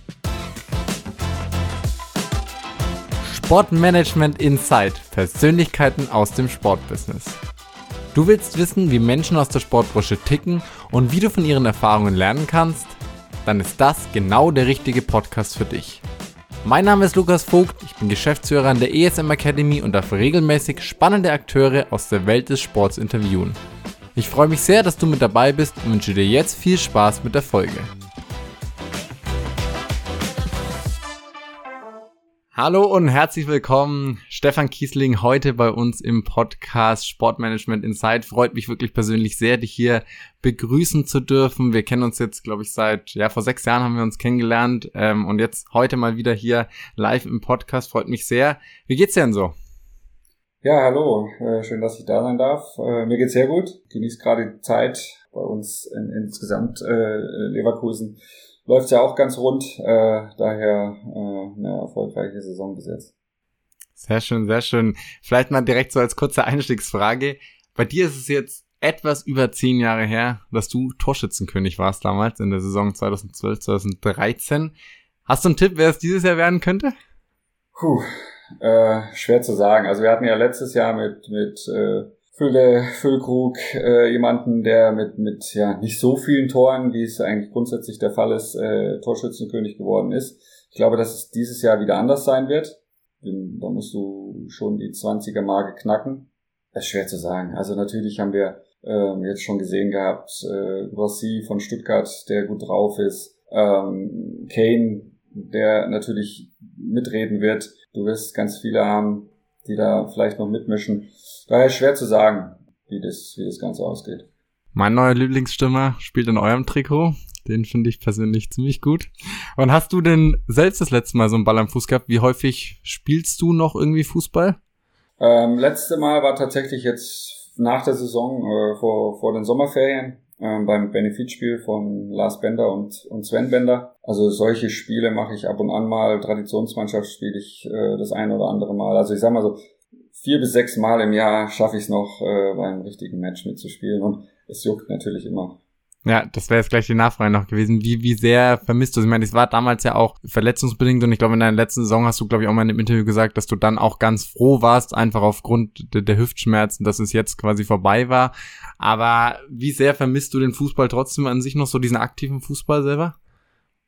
Sportmanagement Insight. Persönlichkeiten aus dem Sportbusiness. Du willst wissen, wie Menschen aus der Sportbranche ticken und wie du von ihren Erfahrungen lernen kannst? Dann ist das genau der richtige Podcast für dich. Mein Name ist Lukas Vogt, ich bin Geschäftsführer an der ESM Academy und darf regelmäßig spannende Akteure aus der Welt des Sports interviewen. Ich freue mich sehr, dass du mit dabei bist und wünsche dir jetzt viel Spaß mit der Folge. Hallo und herzlich willkommen, Stefan Kiesling, heute bei uns im Podcast Sportmanagement Insight. Freut mich wirklich persönlich sehr, dich hier begrüßen zu dürfen. Wir kennen uns jetzt, glaube ich, seit, ja, vor sechs Jahren haben wir uns kennengelernt ähm, und jetzt heute mal wieder hier live im Podcast. Freut mich sehr. Wie geht's dir denn so? Ja, hallo, äh, schön, dass ich da sein darf. Äh, mir geht's sehr gut. Genieße gerade die Zeit bei uns in, insgesamt äh, Leverkusen läuft ja auch ganz rund. Äh, daher äh, eine erfolgreiche Saison bis jetzt. Sehr schön, sehr schön. Vielleicht mal direkt so als kurze Einstiegsfrage. Bei dir ist es jetzt etwas über zehn Jahre her, dass du Torschützenkönig warst damals in der Saison 2012, 2013. Hast du einen Tipp, wer es dieses Jahr werden könnte? Puh, äh, schwer zu sagen. Also wir hatten ja letztes Jahr mit, mit äh, Fülle, Füllkrug, äh, jemanden, der mit, mit ja nicht so vielen Toren, wie es eigentlich grundsätzlich der Fall ist, äh, Torschützenkönig geworden ist. Ich glaube, dass es dieses Jahr wieder anders sein wird. Da musst du schon die 20er-Marke knacken. Das ist schwer zu sagen. Also natürlich haben wir ähm, jetzt schon gesehen gehabt, äh, Rossi von Stuttgart, der gut drauf ist, ähm, Kane, der natürlich mitreden wird. Du wirst ganz viele haben, die da vielleicht noch mitmischen. Daher schwer zu sagen, wie das, wie das Ganze ausgeht. Mein neuer Lieblingsstürmer spielt in eurem Trikot. Den finde ich persönlich ziemlich gut. Und hast du denn selbst das letzte Mal so einen Ball am Fuß gehabt? Wie häufig spielst du noch irgendwie Fußball? Ähm, letzte Mal war tatsächlich jetzt nach der Saison, äh, vor, vor den Sommerferien, äh, beim Benefitspiel von Lars Bender und, und Sven Bender. Also solche Spiele mache ich ab und an mal. Traditionsmannschaft spiele ich äh, das ein oder andere Mal. Also ich sag mal so, vier bis sechs Mal im Jahr schaffe ich es noch, äh, bei richtigen Match mitzuspielen. Und es juckt natürlich immer. Ja, das wäre jetzt gleich die Nachfrage noch gewesen. Wie, wie sehr vermisst du es? Ich meine, es war damals ja auch verletzungsbedingt und ich glaube, in deiner letzten Saison hast du, glaube ich, auch mal in einem Interview gesagt, dass du dann auch ganz froh warst, einfach aufgrund de der Hüftschmerzen, dass es jetzt quasi vorbei war. Aber wie sehr vermisst du den Fußball trotzdem an sich noch, so diesen aktiven Fußball selber?